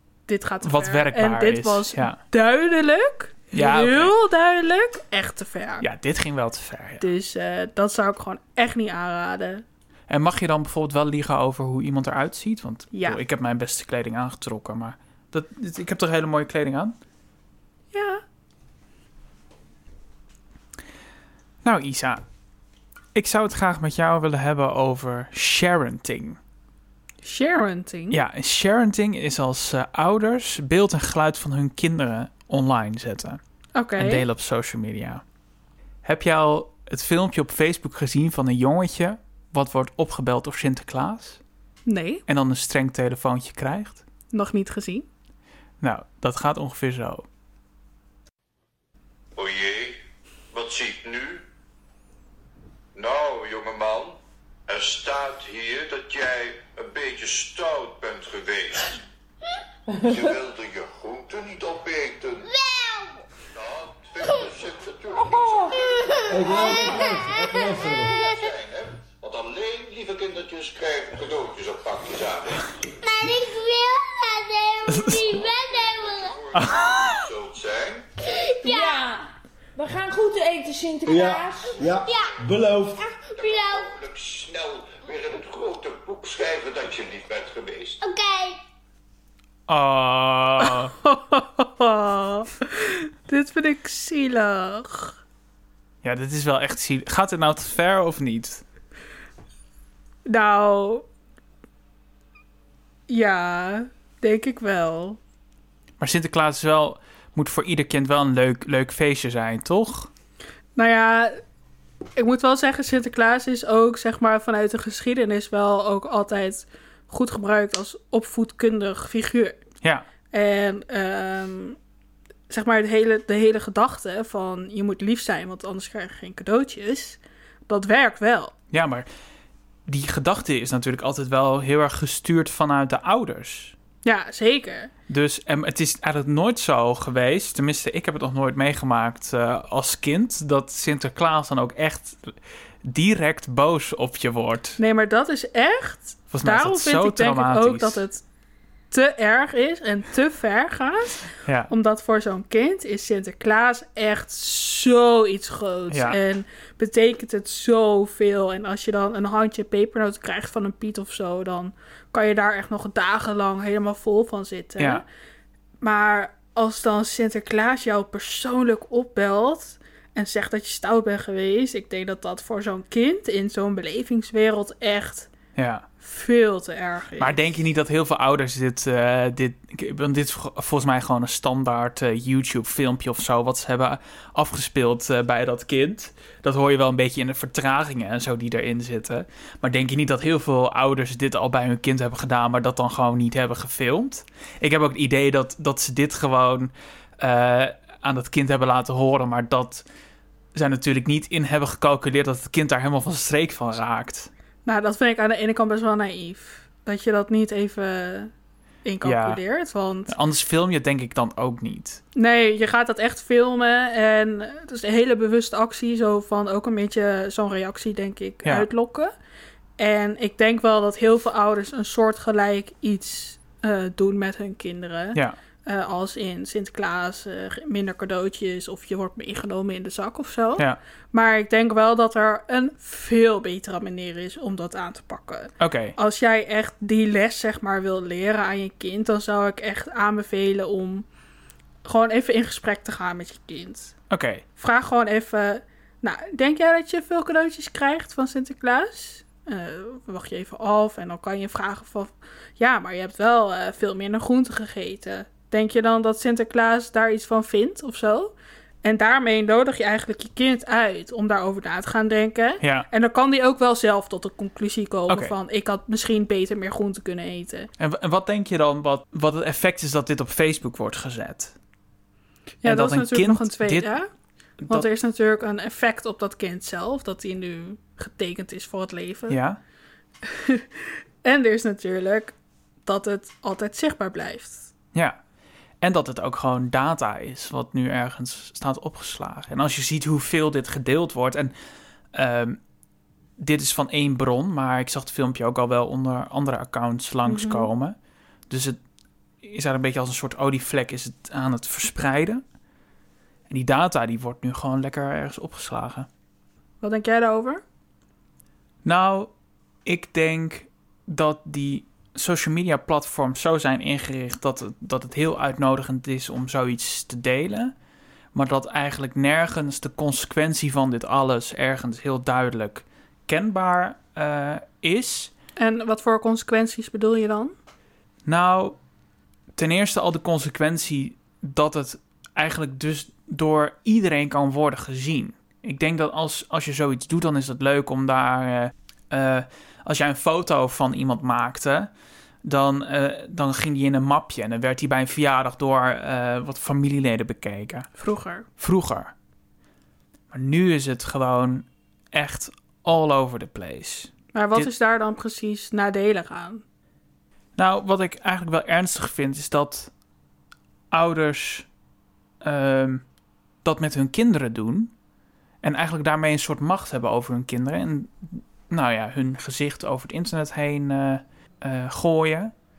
dit gaat te wat ver. werkbaar En dit is. was Ja. duidelijk, Ja, oké. heel duidelijk, echt te ver. ja, dit ging wel te ver. ja. Dus eh, dat zou ik gewoon echt niet aanraden. En mag je dan bijvoorbeeld wel liegen over hoe iemand eruit ziet? Want ik Ja. bedoel, ik heb mijn beste kleding aangetrokken, maar dat, dit- ik heb toch hele mooie kleding aan? Ja, Nou, Isa, ik zou het graag met jou willen hebben over sharenting. sharenting. Ja, en sharenting is als eh, ouders beeld en geluid van hun kinderen online zetten Oké. en delen op social media. Heb jij al het filmpje op Facebook gezien van een jongetje wat wordt opgebeld door Sinterklaas Nee, en dan een streng telefoontje krijgt? nog niet gezien. Nou, dat gaat ongeveer zo. O Oh jee, wat zie ik nu? Nou, jongeman, er staat hier dat jij een beetje stout bent geweest. Je wilde je groenten niet opeten. Wel! Dat vinden ze natuurlijk niet zo Ik wil het echt, echt luisteren. fijn, hè? Want alleen lieve kindertjes krijgen cadeautjes op pakjes aan. Maar ik wil dat helemaal niet wegnemen. Zo het zijn. Ja. We gaan goed eten, Ja, Sinterklaas. ja, Ja. beloofd. Nou, Hopelijk snel weer in het grote boek schrijven dat je lief bent geweest. oké. Ah. Dit vind ik zielig. Ja, dit is wel echt zielig. Gaat het nou te ver of niet? Nou, ja, denk ik wel. Maar Sinterklaas is wel, moet voor ieder kind wel een leuk, leuk feestje zijn, toch? Nou ja, ik moet wel zeggen, Sinterklaas is ook, zeg maar, vanuit de geschiedenis wel ook altijd goed gebruikt als opvoedkundig figuur. Ja, En ehm, zeg maar, de hele, de hele gedachte van je moet lief zijn, want anders krijg je geen cadeautjes, dat werkt wel. ja maar die gedachte is natuurlijk altijd wel heel erg gestuurd vanuit de ouders. Ja, zeker. Dus en het is eigenlijk nooit zo geweest, tenminste ik heb het nog nooit meegemaakt eh, als kind, dat Sinterklaas dan ook echt direct boos op je wordt. Nee, maar dat is echt Volgens mij is Daarom dat vind zo ik denk ik traumatisch. ook dat het te erg is en te ver gaat. Ja, Omdat voor zo'n kind is Sinterklaas echt zoiets groots. Ja. En betekent het zoveel. En als je dan een handje pepernoten krijgt van een Piet of zo... dan kan je daar echt nog dagenlang helemaal vol van zitten. ja. Maar als dan Sinterklaas jou persoonlijk opbelt en zegt dat je stout bent geweest... ik denk dat dat voor zo'n kind in zo'n belevingswereld echt ja. veel te erg is. Maar denk je niet dat heel veel ouders dit... eh, dit ik- want dit is vo- volgens mij gewoon een standaard eh, YouTube-filmpje of zo... wat ze hebben afgespeeld eh, bij dat kind. Dat hoor je wel een beetje in de vertragingen en zo die erin zitten. Maar denk je niet dat heel veel ouders dit al bij hun kind hebben gedaan... maar dat dan gewoon niet hebben gefilmd? Ik heb ook het idee dat, dat ze dit gewoon eh, aan dat kind hebben laten horen... maar dat zij natuurlijk niet in hebben gecalculeerd... dat het kind daar helemaal van streek van raakt. Nou, dat vind ik aan de ene kant best wel naïef. Dat je dat niet even incalculeert. Want Anders film je het denk ik dan ook niet. nee, je gaat dat echt filmen. En het is een hele bewuste actie. Zo van ook een beetje zo'n reactie, denk ik, Ja. uitlokken. En ik denk wel dat heel veel ouders een soortgelijk iets eh, doen met hun kinderen. Ja. Eh, als in Sinterklaas, eh, minder cadeautjes of je wordt meegenomen in de zak of zo. Ja, Maar ik denk wel dat er een veel betere manier is om dat aan te pakken. oké. als jij echt die les zeg maar wil leren aan je kind, dan zou ik echt aanbevelen om gewoon even in gesprek te gaan met je kind. Oké. Vraag gewoon even, nou, denk jij dat je veel cadeautjes krijgt van Sinterklaas? Eh, wacht je even af en dan kan je vragen van, ja, maar je hebt wel eh, veel minder groente gegeten. Denk je dan dat Sinterklaas daar iets van vindt of zo? En daarmee nodig je eigenlijk je kind uit om daarover na te gaan denken. Ja. En dan kan die ook wel zelf tot de conclusie komen Oké. van... ik had misschien beter meer groente kunnen eten. En, w- en wat denk je dan wat, wat het effect is dat dit op Facebook wordt gezet? Ja, En dat, dat is een natuurlijk kind nog een tweede. dit- hè? Dat, Want er is natuurlijk een effect op dat kind zelf... dat hij nu getekend is voor het leven. Ja, En er is natuurlijk dat het altijd zichtbaar blijft. ja. En dat het ook gewoon data is, wat nu ergens staat opgeslagen. En als je ziet hoeveel dit gedeeld wordt... en ehm, dit is van één bron, maar ik zag het filmpje ook al wel onder andere accounts langskomen. Dus het is eigenlijk een beetje als een soort olievlek is het aan het verspreiden. En die data die wordt nu gewoon lekker ergens opgeslagen. Wat denk jij daarover? Nou, ik denk dat die social media platforms zo zijn ingericht dat het, dat het heel uitnodigend is om zoiets te delen. Maar dat eigenlijk nergens de consequentie van dit alles ergens heel duidelijk kenbaar eh, is. En wat voor consequenties bedoel je dan? Nou, ten eerste al de consequentie dat het eigenlijk dus door iedereen kan worden gezien. Ik denk dat als, als je zoiets doet, dan is het leuk om daar. eh, eh, als jij een foto van iemand maakte, dan, eh, dan ging die in een mapje. En dan werd die bij een verjaardag door eh, wat familieleden bekeken Vroeger. vroeger. Maar nu is het gewoon echt all over the place. Maar wat Dit- is daar dan precies nadelig aan? Nou, wat ik eigenlijk wel ernstig vind, is dat ouders ehm, dat met hun kinderen doen. En eigenlijk daarmee een soort macht hebben over hun kinderen. En nou ja, hun gezicht over het internet heen eh, eh, gooien.